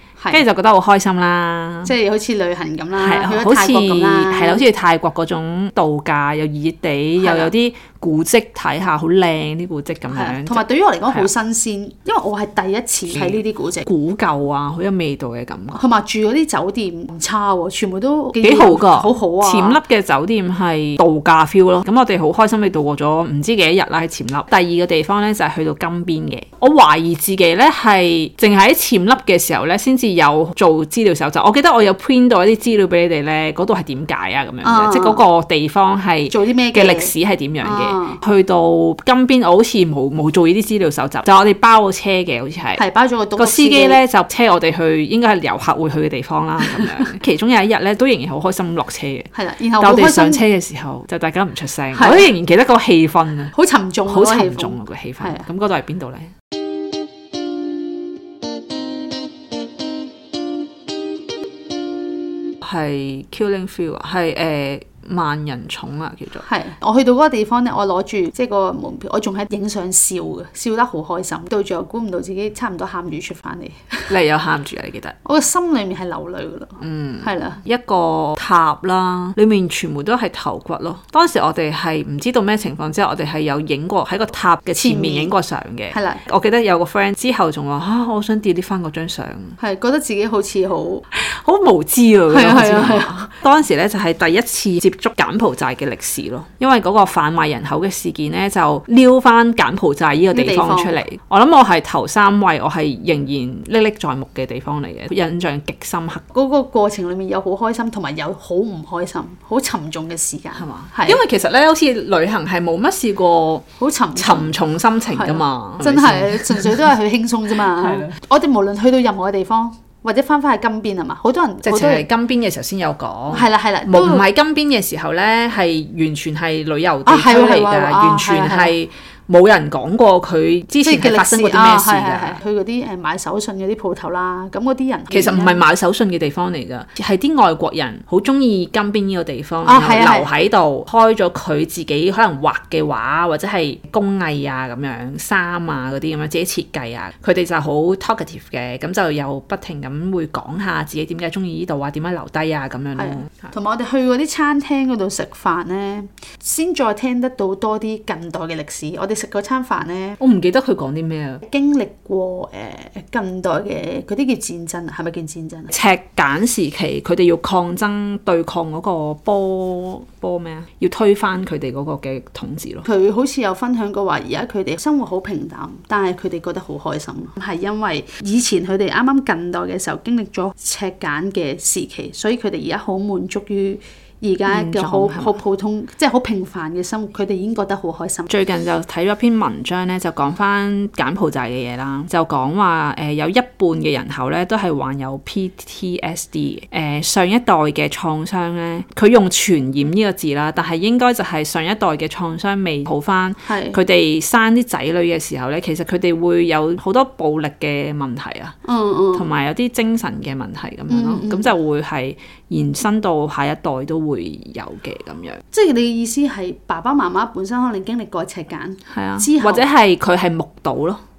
跟係住就覺得好開心啦。即係好似旅行咁啦，嗯係啊去好咗似泰國咁啦，係啦，好似泰國嗰種度假，又熱地，係啦又有啲古蹟睇下，好靚啲古蹟咁係啊樣，同埋對於我嚟講係啊好新鮮，因為我係第一次睇呢啲古蹟，古舊啊，好有味道嘅感覺，同埋住嗰啲酒店唔差喎，全部都幾好噶，好好啊，潛粒嘅酒店係度假 feel 咯，咁我哋好開心地度過咗唔知幾多日啦喺潛粒。第二個地方呢，就係去到金邊嘅，我懷疑自己呢係淨係喺潛粒嘅時候呢先至有做資料搜集，我記得我有 print 到一啲資料俾你哋呢，嗰度係點解啊咁樣嘅，啊即係嗰個地方係。做啲咩嘅歷史係點樣嘅？啊去到金邊，我好似冇冇做呢啲資料搜集，就係我哋包個車嘅，好似係。係包咗個東個司機，咧就車我哋去，應該係遊客會去嘅地方 啦。咁樣，其中有一日咧，都仍然好開心落車嘅。係啦，然後但好我哋開上心，車嘅時候，就大家唔出聲，係我都仍然記得個氣氛啊，好沉重啊，好嗰個氣沉氛重啊個氣氛係啊。咁嗰度係邊度咧？係 Killing Field 啊，係誒萬人冢啊，叫做。係，我去到嗰個地方咧，我攞住即係個門票，我仲喺影相笑嘅，笑得好開心。到最後估唔到自己差唔多喊住出翻嚟，你有喊住啊？你記得？我個心裡面係流淚噶啦。嗯，係啦，一個塔啦，裡面全部都係頭骨咯。當時我哋係唔知道咩情況之下，我哋係有影過喺個塔嘅前面影過相嘅。係啦，我記得有個 friend 之後仲話啊，我想 delete 翻嗰張相，係覺得自己好似好好無知啊！嗰種係啊知係啊道係嗎當時咧就係第一次接觸柬埔寨嘅歷史咯，因為嗰個販賣人口嘅事件咧就撩翻柬埔寨呢個地呢方個地出方嚟。我諗我係頭三位，我係仍然歷歷在目嘅地方嚟嘅，印象極深刻。嗰個過程裡面有好開心，同埋有好唔開心，好沉重嘅時間係嘛？係啊因為其實咧，好似旅行係冇乜試過好沉重。沉重心情噶嘛，真咪先係純粹都係去輕鬆啫 嘛係咯。我哋無論去到任何嘅地方，或者翻返去金邊係嘛，好多人直好情係多人金邊嘅時候先有講。係啦係啦，冇都唔係金邊嘅時候咧，係完全係旅遊地啊區係嚟喎係㗎，喎係喎啊完全係啊係冇人講過佢之前係發生過啲咩啊事啊㗎。去嗰啲誒買手信嗰啲鋪頭啦，咁嗰啲人其實唔係買手信嘅地方嚟㗎，係啲外國人好中意金邊呢個地方，啊係然啊後留喺度開咗佢自己可能畫嘅畫或者係工藝啊咁樣衫啊嗰啲咁樣自己設計啊，佢哋就好 talkative 嘅，咁就又不停咁會講下自己點解中意呢度啊，點解留低啊咁樣咯係啊。同埋我哋去嗰啲餐廳嗰度食飯咧，先再聽得到多啲近代嘅歷史。我哋食嗰餐飯咧，我唔記得佢講啲咩啊。經歷過誒、呃近代嘅嗰啲叫戰爭啊，係咪叫戰爭啊？赤柬時期，佢哋要抗爭對抗嗰個波波咩啊？要推翻佢哋嗰個嘅統治咯。佢好似有分享過話，而家佢哋生活好平淡，但係佢哋覺得好開心，係因為以前佢哋啱啱近代嘅時候經歷咗赤柬嘅時期，所以佢哋而家好滿足於而家嘅好現狀係嘛好普通，即係好平凡嘅生活，佢哋已經覺得好開心。最近就睇咗篇文章咧，就講翻柬埔寨嘅嘢啦，就講話誒有一半嘅人口咧都係患有 PTSD 嘅、呃上一代嘅創傷咧，佢用傳染呢個字啦，但係應該就係上一代嘅創傷未好翻，係，佢哋生啲仔女嘅時候咧，其實佢哋會有好多暴力嘅問題啊。嗯嗯，同埋有啲精神嘅問題咁樣咯，咁、就會係延伸到下一代都會有嘅咁樣，即係你嘅意思係爸爸媽媽本身可能經歷過赤柬，係啊之，後或者係佢係目睹咯，